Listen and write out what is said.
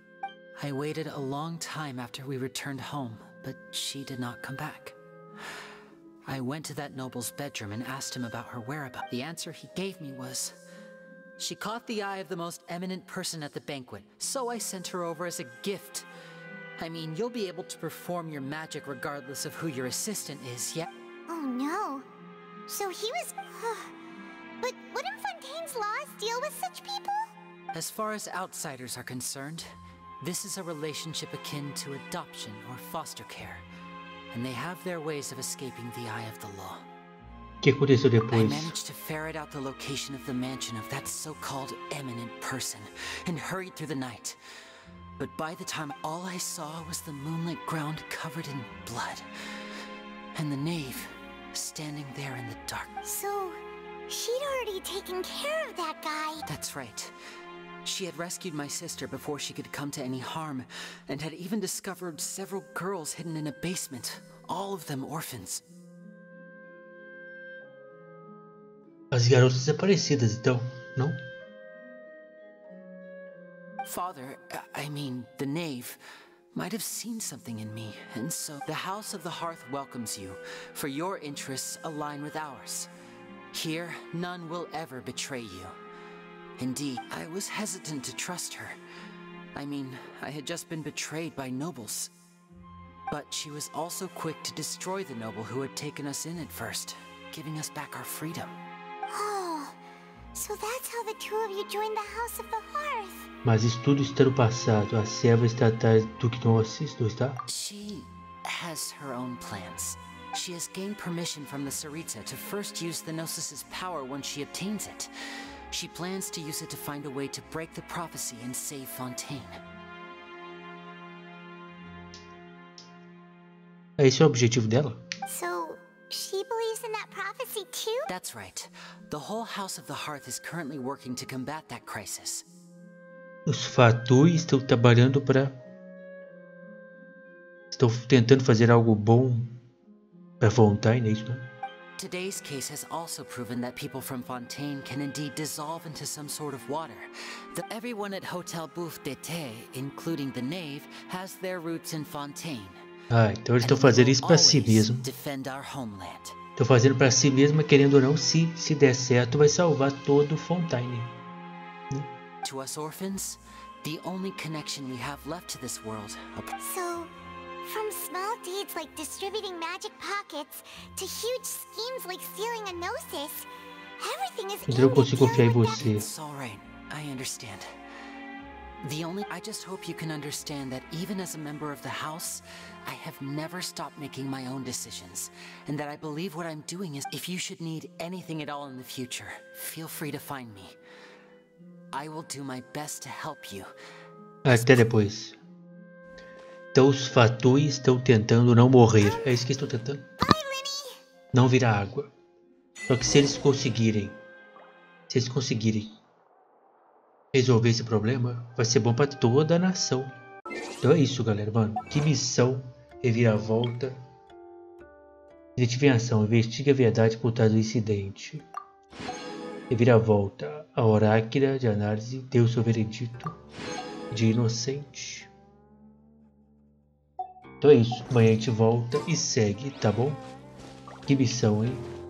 I waited a long time after we returned home, but she did not come back. I went to that noble's bedroom and asked him about her whereabouts. The answer he gave me was, She caught the eye of the most eminent person at the banquet, so I sent her over as a gift. I mean, you'll be able to perform your magic regardless of who your assistant is, yeah? Oh no. So he was... but wouldn't Fontaine's laws deal with such people? As far as outsiders are concerned, this is a relationship akin to adoption or foster care, and they have their ways of escaping the eye of the law. Que aconteceu depois? I managed to ferret out the location of the mansion of that so-called eminent person and hurried through the night. But by the time all I saw was the moonlit ground covered in blood, and the knave standing there in the dark. So, she'd already taken care of that guy. That's right. She had rescued my sister before she could come to any harm, and had even discovered several girls hidden in a basement, all of them orphans. As garotas desaparecidas, então, não? Father, I mean, the knave, might have seen something in me, and so the House of the Hearth welcomes you, for your interests align with ours. Here, none will ever betray you. Indeed, I was hesitant to trust her. I mean, I had just been betrayed by nobles. But she was also quick to destroy the noble who had taken us in at first, giving us back our freedom. Oh, so that's how the two of you joined the House of the Hearth. Mas isso tudo está no passado. A serva está atrás do que nós não está? She has her own plans. She has gained permission from the Tsaritsa to first use the Gnosis's power once she obtains it. She plans to use it to find a way to break the prophecy and save Fontaine. Esse é o objetivo dela? So, she believes in that prophecy too? That's right. The whole House of the Hearth is currently working to combat that crisis. Os Fatui estão trabalhando para... Estão tentando fazer algo bom para Fontaine, é isso, né? Today's case has also proven that people from Fontaine can indeed dissolve into some sort of water. The, everyone at Hotel Bouffe d'été, including the knave, has their roots in Fontaine. Ah, então eles estão fazendo isso para si mesmo. Estão fazendo para si mesmo, querendo ou não, se se der certo, vai salvar todo Fontaine. To us orphans, the only connection we have left to this world. So, From small deeds like distributing magic pockets to huge schemes like stealing a gnosis, everything is Eu consigo confiar em você. It's all right. I understand. The only I just hope you can understand that even as a member of the house, I have never stopped making my own decisions, and that I believe what I'm doing is if you should need anything at all in the future, feel free to find me. I will do my best to help you. Até depois. Então os Fatui estão tentando não morrer. É isso que estão tentando. Não virar água. Só que se eles conseguirem, se eles conseguirem resolver esse problema, vai ser bom para toda a nação. Então é isso, galera, mano. Que missão, reviravolta. Detetive em ação, investiga a verdade por trás do incidente. Reviravolta. A oráquila de análise deu seu veredito de inocente. Então é isso. Amanhã a gente volta e segue, tá bom? Que missão, hein?